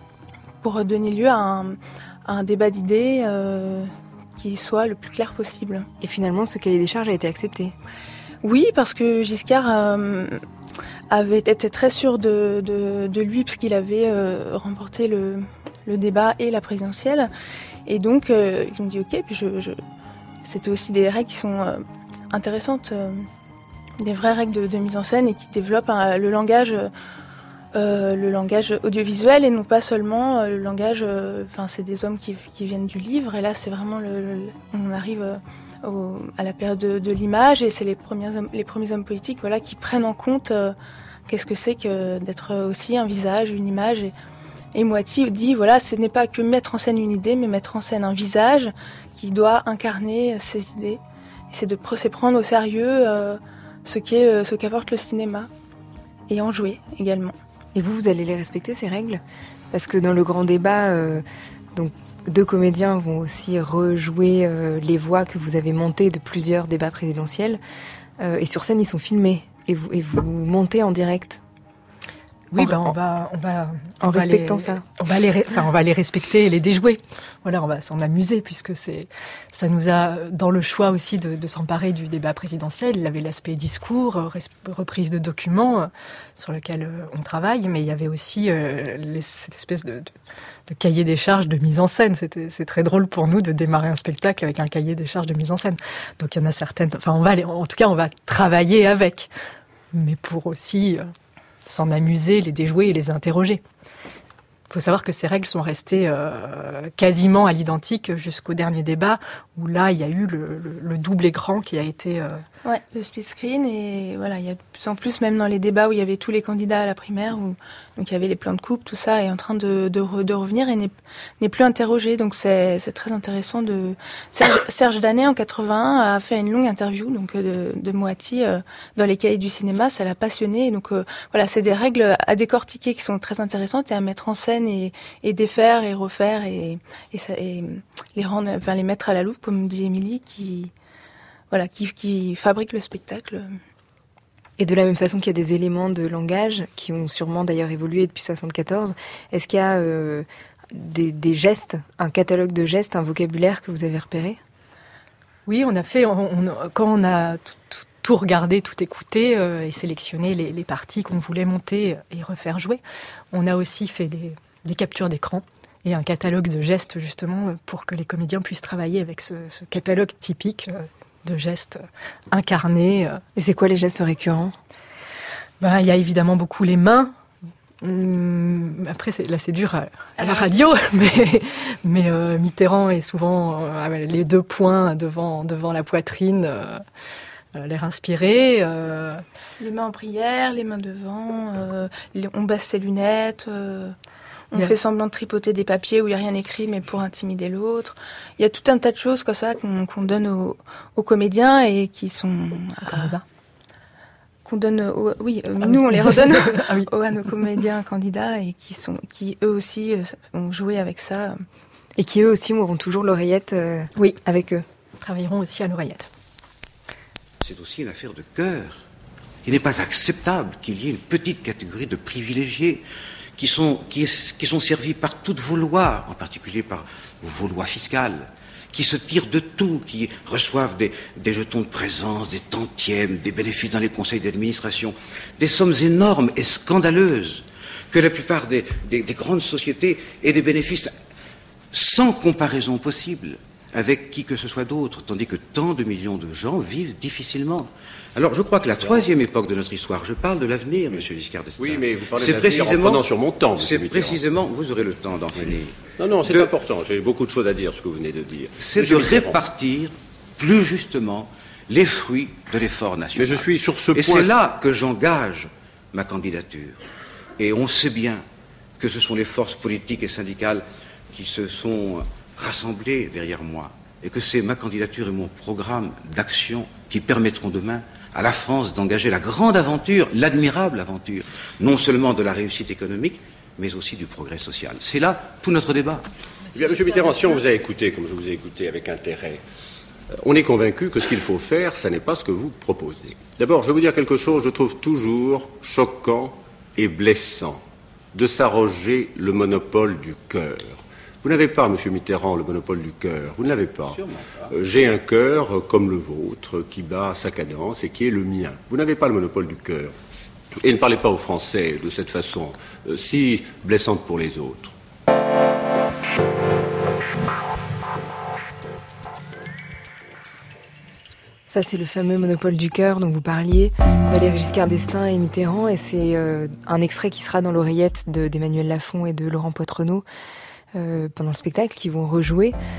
pour donner lieu à un, débat d'idées qui soit le plus clair possible. Et finalement, ce cahier des charges a été accepté Oui, parce que Giscard avait été très sûr de, de, lui puisqu'il avait remporté le, le, débat et la présidentielle. Et donc, il me dit, ok, puis je c'était aussi des règles qui sont euh, intéressantes euh, des vraies règles de, mise en scène et qui développent le langage. le langage audiovisuel et non pas seulement le langage. Enfin, c'est des hommes qui, viennent du livre et là, c'est vraiment on arrive à la période de, l'image et c'est les premiers hommes, les premiers hommes politiques, voilà, qui prennent en compte qu'est-ce que c'est que d'être aussi un visage, une image et, et Moiti dit, voilà, ce n'est pas que mettre en scène une idée, mais mettre en scène un visage qui doit incarner ces idées. C'est de prendre au sérieux euh, ce euh, ce qu'apporte le cinéma et en jouer également. Et vous, vous allez les respecter ces règles? Parce que dans le grand débat, euh, donc deux comédiens vont aussi rejouer les voix que vous avez montées de plusieurs débats présidentiels. et sur scène, ils sont filmés et vous, et vous montez en direct. Oui, ben on va, on va, en respectant ça. On va les, enfin, on va les respecter et les déjouer. Voilà, on va s'en amuser puisque c'est, ça nous a dans le choix aussi de, de s'emparer du débat présidentiel. Il avait l'aspect discours, reprise de documents euh, sur lequel euh, on travaille, mais il y avait aussi euh, cette espèce de, de, cahier des charges de mise en scène. C'était, c'est très drôle pour nous de démarrer un spectacle avec un cahier des charges de mise en scène. Donc il y en a certaines. Enfin, on va, en tout cas, on va travailler avec, mais pour aussi s'en amuser, les déjouer et les interroger. Il faut savoir que ces règles sont restées euh, quasiment à l'identique jusqu'au dernier débat, où là, il y a eu le, double écran qui a été... Euh, le split screen, et voilà, il y a de plus en plus, même dans les débats où il y avait tous les candidats à la primaire, où donc il y avait les plans de coupe, tout ça est en train de, de, revenir et n'est plus interrogé. Donc c'est très intéressant de... Serge, Serge Danet, en 81, a fait une longue interview donc de, de Moati euh, dans les cahiers du cinéma, ça l'a passionné. donc voilà, c'est des règles à décortiquer qui sont très intéressantes et à mettre en scène et, et défaire et refaire et, et, les rendre, enfin les mettre à la loupe, comme dit Émilie, qui voilà, qui, qui fabrique le spectacle. Et de la même façon qu'il y a des éléments de langage qui ont sûrement d'ailleurs évolué depuis 74, est-ce qu'il y a euh, des, gestes, un catalogue de gestes, un vocabulaire que vous avez repéré? Oui, on a fait, quand on a tout, regardé, tout écouté euh, et sélectionné les, parties qu'on voulait monter et refaire jouer, on a aussi fait des, des captures d'écran et un catalogue de gestes justement pour que les comédiens puissent travailler avec ce, catalogue typique euh, de gestes incarnés. Euh. Et c'est quoi les gestes récurrents? Ben, Il y a évidemment beaucoup les mains. Hum, après, là, c'est dur à, la radio, mais, mais euh, Mitterrand est souvent les deux poings devant, devant la poitrine, l'air inspiré. Les mains en prière, les mains devant, on baisse ses lunettes. On fait semblant de tripoter des papiers où il n'y a rien écrit, mais pour intimider l'autre. Il y a tout un tas de choses comme ça qu'on donne aux, comédiens et qui sont qu'on donne, oui, euh, ah nous on les redonne ah à nos comédiens candidats et qui sont, qui eux aussi euh, ont joué avec ça. Et qui eux aussi auront toujours l'oreillette. Euh, oui, avec eux. Travailleront aussi à l'oreillette. C'est aussi une affaire de cœur. Il n'est pas acceptable qu'il y ait une petite catégorie de privilégiés qui sont, servis par toutes vos lois, en particulier par vos lois fiscales, qui se tirent de tout, qui reçoivent des, jetons de présence, des tantièmes, des bénéfices dans les conseils d'administration, des sommes énormes et scandaleuses, que la plupart des, des, des grandes sociétés aient des bénéfices sans comparaison possible avec qui que ce soit d'autre, tandis que tant de millions de gens vivent difficilement. Alors, je crois que la troisième époque de notre histoire, je parle de l'avenir, Monsieur Giscard d'Estaing. Oui, mais vous parlez de précisément, en sur mon temps. C'est précisément, vous aurez le temps d'en finir. Non, non, c'est important. J'ai beaucoup de choses à dire, ce que vous venez de dire. C'est de répartir plus justement les fruits de l'effort national. Mais je suis sur ce point. Et c'est là que j'engage ma candidature. Et on sait bien que ce sont les forces politiques et syndicales qui se sont rassemblées derrière moi. Et que c'est ma candidature et mon programme d'action qui permettront demain à la France d'engager la grande aventure, l'admirable aventure, non seulement de la réussite économique, mais aussi du progrès social. C'est là tout notre débat. Eh bien, Monsieur Mitterrand, si on vous a écouté, comme je vous ai écouté avec intérêt, euh, on est convaincu que ce qu'il faut faire, ce n'est pas ce que vous proposez. D'abord, je vais vous dire quelque chose, je trouve toujours choquant et blessant de s'arroger le monopole du cœur. Vous n'avez pas, Monsieur Mitterrand, le monopole du cœur. Vous ne l'avez pas. Euh, j'ai un cœur euh, comme le vôtre, qui bat sa cadence et qui est le mien. Vous n'avez pas le monopole du cœur. Et ne parlez pas aux Français de cette façon euh, si blessante pour les autres. Ça c'est le fameux monopole du cœur dont vous parliez, Valéry Giscard d'Estaing et Mitterrand, et c'est euh, un extrait qui sera dans l'oreillette d'Emmanuel Lafont et de Laurent Poitrenaud pendant le spectacle, qui vont rejouer.